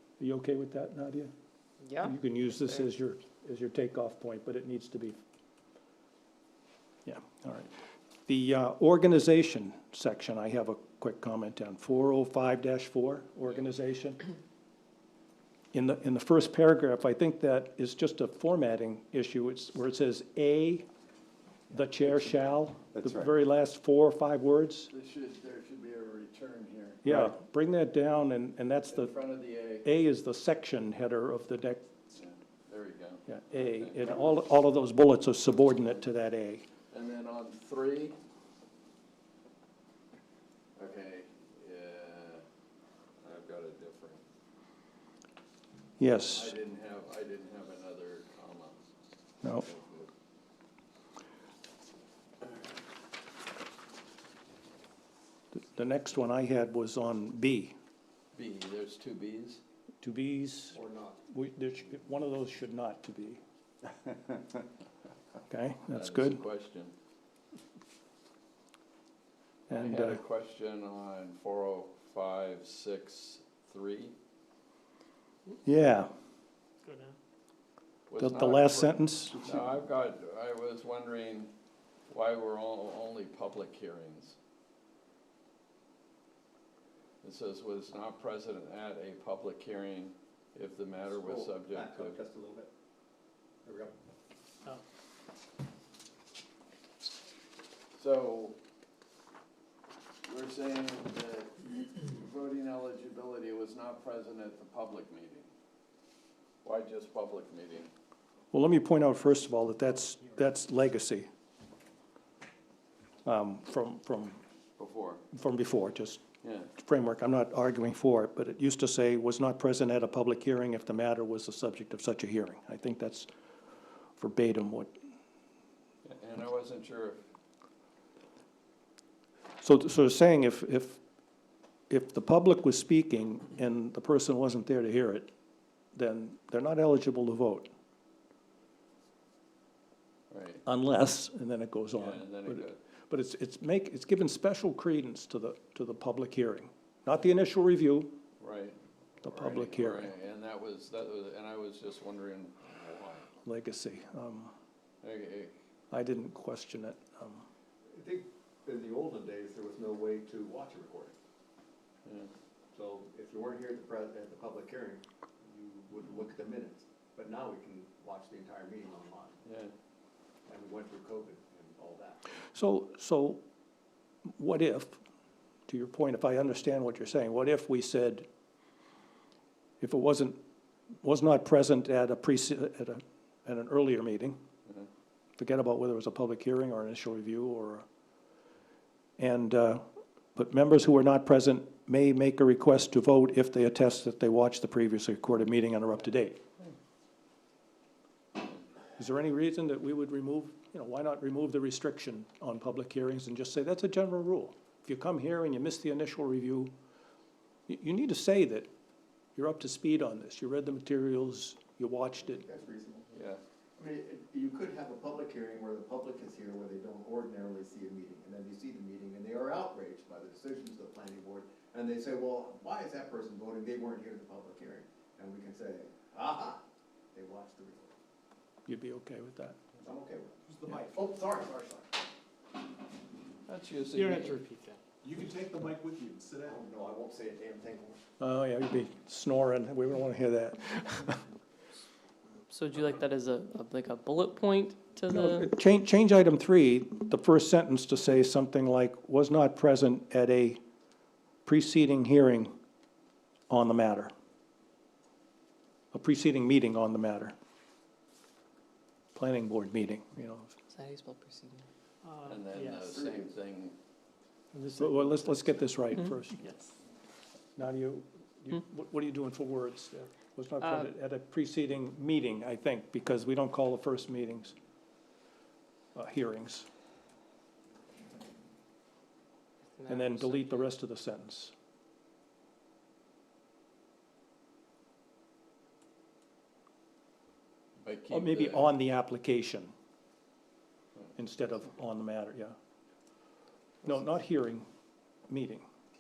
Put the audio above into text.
You okay with that, Nadia? Yeah, You can use this as your, as your takeoff point, but it needs to be. Yeah, all right. The uh, organization section, I have a quick comment on, four oh five four, organization. In the, in the first paragraph, I think that is just a formatting issue, it's where it says A, the chair shall. That's The right. very last four or five words, There should, there should be a return here. yeah, bring that down, and, and that's the, In front of the A. A is the section header of the deck, Yeah, There we go. Yeah, A, and all, all of those bullets are subordinate to that A. And then on three. Okay, yeah, I've got a different, I Yes, didn't have, I didn't have another comma. no, the next one I had was on B, B, there's two Bs? to Bs, Or not. we, there should, one of those should not to be. Okay, that's That is a good, question. I and, had uh, a question on four oh five six three. yeah, Was the, the not last cor- sentence, No, I've got, I was wondering why we're all, only public hearings. It says was not present at a public hearing if the matter was Scroll subject back up to. Just a little bit. There we go. So, we're saying that voting eligibility was not present at the public meeting. Why just public meeting? well, let me point out first of all that that's, that's legacy. Um, from, from, Before. from before, just Yeah, framework, I'm not arguing for it, but it used to say, was not present at a public hearing if the matter was the subject of such a hearing. I think that's verbatim what, and I wasn't sure if so, so saying if, if, if the public was speaking and the person wasn't there to hear it, then they're not eligible to vote Right, unless, and then it goes yeah, on. and then But it goes, But it's, it's make, it's given special credence to the, to the public hearing, not the initial review, right. the right, public hearing, right, And that was, that was, and I was just wondering why. legacy. Um, Okay, I didn't question it. Um, I think in the olden days, there was no way to watch a recording. yeah, So if you weren't here at the pres, at the public hearing, you would look at the minutes. But now we can watch the entire meeting online, yeah. and we went through COVID and all that. So, so what if, to your point, if I understand what you're saying, what if we said, if it wasn't, was not present at a pre, at a, at an earlier meeting, Mhm. forget about whether it was a public hearing or initial review or, and, uh, but members who were not present may make a request to vote if they attest that they watched the previously recorded meeting and are up to date. Is there any reason that we would remove, you know, why not remove the restriction on public hearings and just say, that's a general rule? If you come here and you miss the initial review, you, you need to say that you're up to speed on this, you read the materials, you watched it. That's reasonable. Yeah, I mean, it- you could have a public hearing where the public is here, where they don't ordinarily see a meeting, and then you see the meeting, and they are outraged by the decisions of the planning board, and they say, well, why is that person voting, they weren't here at the public hearing, and we can say, aha, they watched the recording, You'd be okay with that? I'm okay with it. the mic? Oh, sorry, sorry, sorry. that's You usually. don't me. have to repeat that. You can take the mic with you and sit down. Oh, no, I won't say a damn thing Oh, more. yeah, you'd be snoring, we don't wanna hear that. so would you like that as a, a- like a bullet point to the, Change, change item three, the first sentence to say something like, was not present at a preceding hearing on the matter. A preceding meeting on the matter. Planning board meeting, you know. is that how you spell proceeding? Uh, And then the yes. same thing, This- Well, well, let's, let's get this right Mm-hmm. first. Yes. Nadia, you, you- what, what are you doing for words there? Was not Uh, present at a preceding meeting, I think, because we don't call the first meetings, uh, hearings. And then delete the rest of the sentence. but keep. Or maybe the- on the application instead of on the matter, yeah. No, not hearing, meeting.